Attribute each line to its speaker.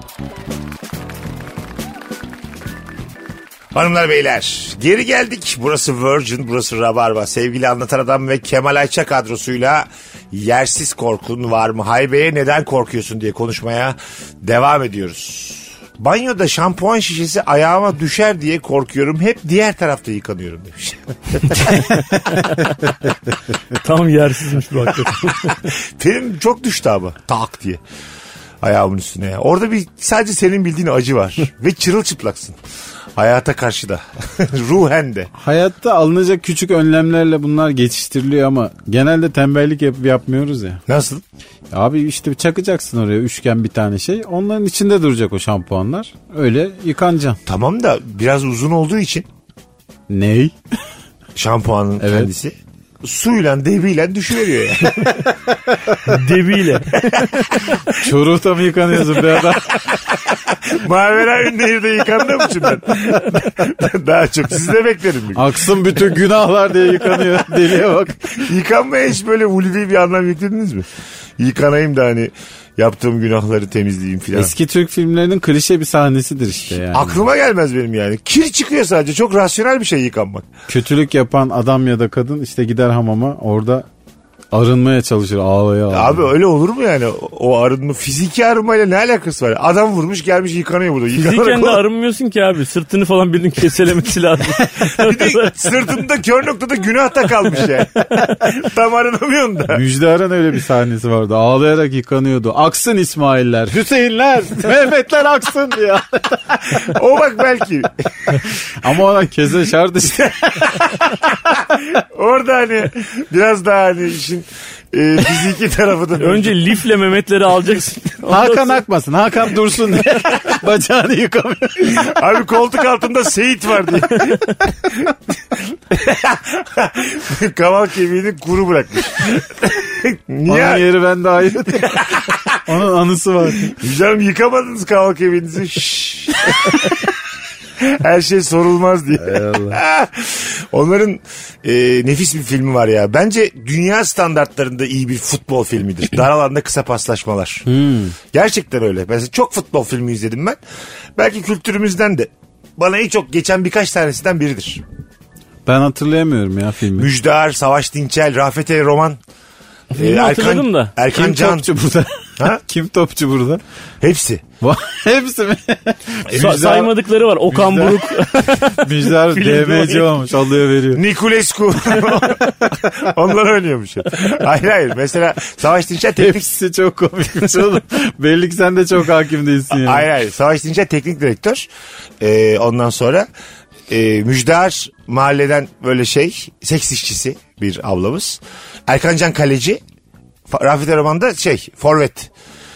Speaker 1: Hanımlar beyler geri geldik. Burası Virgin, burası Rabarba. Sevgili Anlatan Adam ve Kemal Ayça kadrosuyla yersiz korkun var mı? Haybe'ye neden korkuyorsun diye konuşmaya devam ediyoruz. Banyoda şampuan şişesi ayağıma düşer diye korkuyorum. Hep diğer tarafta yıkanıyorum demiş.
Speaker 2: Tam yersizmiş bu hakikaten.
Speaker 1: Benim çok düştü ama tak diye ayağımın üstüne. Orada bir sadece senin bildiğin acı var ve çırılçıplaksın. Hayata karşı da. Ruhen de.
Speaker 3: Hayatta alınacak küçük önlemlerle bunlar geçiştiriliyor ama genelde tembellik yapıp yapmıyoruz ya.
Speaker 1: Nasıl?
Speaker 3: Abi işte çakacaksın oraya üçgen bir tane şey. Onların içinde duracak o şampuanlar. Öyle yıkanacaksın.
Speaker 1: Tamam da biraz uzun olduğu için
Speaker 3: Ney?
Speaker 1: şampuanın
Speaker 3: Evet.
Speaker 1: kendisi suyla debiyle düşüveriyor yani.
Speaker 2: Debiyle.
Speaker 3: Çoruhta mı yıkanıyorsun be adam?
Speaker 1: Mavera Ünlü'de yıkandığım için ben. Daha çok sizde beklerim. bir gün.
Speaker 3: Aksın bütün günahlar diye yıkanıyor. Deliye bak.
Speaker 1: Yıkanmaya hiç böyle ulvi bir anlam yüklediniz mi? Yıkanayım da hani yaptığım günahları temizleyeyim filan.
Speaker 3: Eski Türk filmlerinin klişe bir sahnesidir işte yani.
Speaker 1: Aklıma gelmez benim yani. Kir çıkıyor sadece. Çok rasyonel bir şey yıkanmak.
Speaker 3: Kötülük yapan adam ya da kadın işte gider hamama orada arınmaya çalışır ağlaya ağlaya.
Speaker 1: Abi öyle olur mu yani? O- O arınma, fiziki arınmayla ne alakası var? Adam vurmuş gelmiş yıkanıyor burada.
Speaker 2: Fiziken de
Speaker 1: Yıkanarak-
Speaker 2: arınmıyorsun ki abi. Sırtını falan birinin keselemesi lazım.
Speaker 1: Bir de sırtında kör noktada günah da kalmış yani. Tam arınamıyorsun da.
Speaker 3: Müjde Aran öyle bir sahnesi vardı. Ağlayarak yıkanıyordu. Aksın İsmail'ler, Hüseyinler, Mehmetler aksın diye.
Speaker 1: O bak belki.
Speaker 3: Ama ona keze şart işte.
Speaker 1: Orada hani biraz daha hani işin e, fiziki tarafı da.
Speaker 2: Önce lifle Mehmetleri alacaksın.
Speaker 3: Hakan akmasın, Hakan dursun diye. Bacağını yıkamıyor.
Speaker 1: Abi koltuk altında Seyit var diye. Kaval kemiğini kuru bırakmış.
Speaker 3: Onun
Speaker 1: Niye?
Speaker 3: yeri bende ayrı diye. Onun anısı var.
Speaker 1: Canım yıkamadınız kaval kemiğinizi. Şşş. Her şey sorulmaz diye. Onların e, nefis bir filmi var ya. Bence dünya standartlarında iyi bir futbol filmidir. Dar alanda kısa paslaşmalar.
Speaker 2: Hmm.
Speaker 1: Gerçekten öyle. Mesela çok futbol filmi izledim ben. Belki kültürümüzden de bana en çok geçen birkaç tanesinden biridir.
Speaker 3: Ben hatırlayamıyorum ya filmi.
Speaker 1: Müjdar, Savaş Dinçel, Rafet El Roman.
Speaker 2: Filmi hatırladım da.
Speaker 1: Erkan
Speaker 3: Kim
Speaker 1: Can.
Speaker 3: topçu burada?
Speaker 1: Ha?
Speaker 3: Kim topçu burada?
Speaker 1: Hepsi.
Speaker 3: Vay, Hepsi mi?
Speaker 1: E,
Speaker 2: Sa- saymadıkları var. Okan
Speaker 3: Müjdar-
Speaker 2: Buruk.
Speaker 3: Müjdar
Speaker 2: Film
Speaker 3: DMC olmuş. Alıyor veriyor.
Speaker 1: Niculescu. Onlar oynuyormuş. Hayır hayır. Mesela Savaş Dinçel teknik
Speaker 3: Hepsi çok komikmiş oğlum. Belli ki sen de çok hakim değilsin yani.
Speaker 1: Hayır hayır. Savaş Dinçer teknik direktör. Ee, ondan sonra e, Müjdar mahalleden böyle şey seks işçisi bir ablamız. Erkan Can kaleci. Fa- Rafet Erman da şey forvet.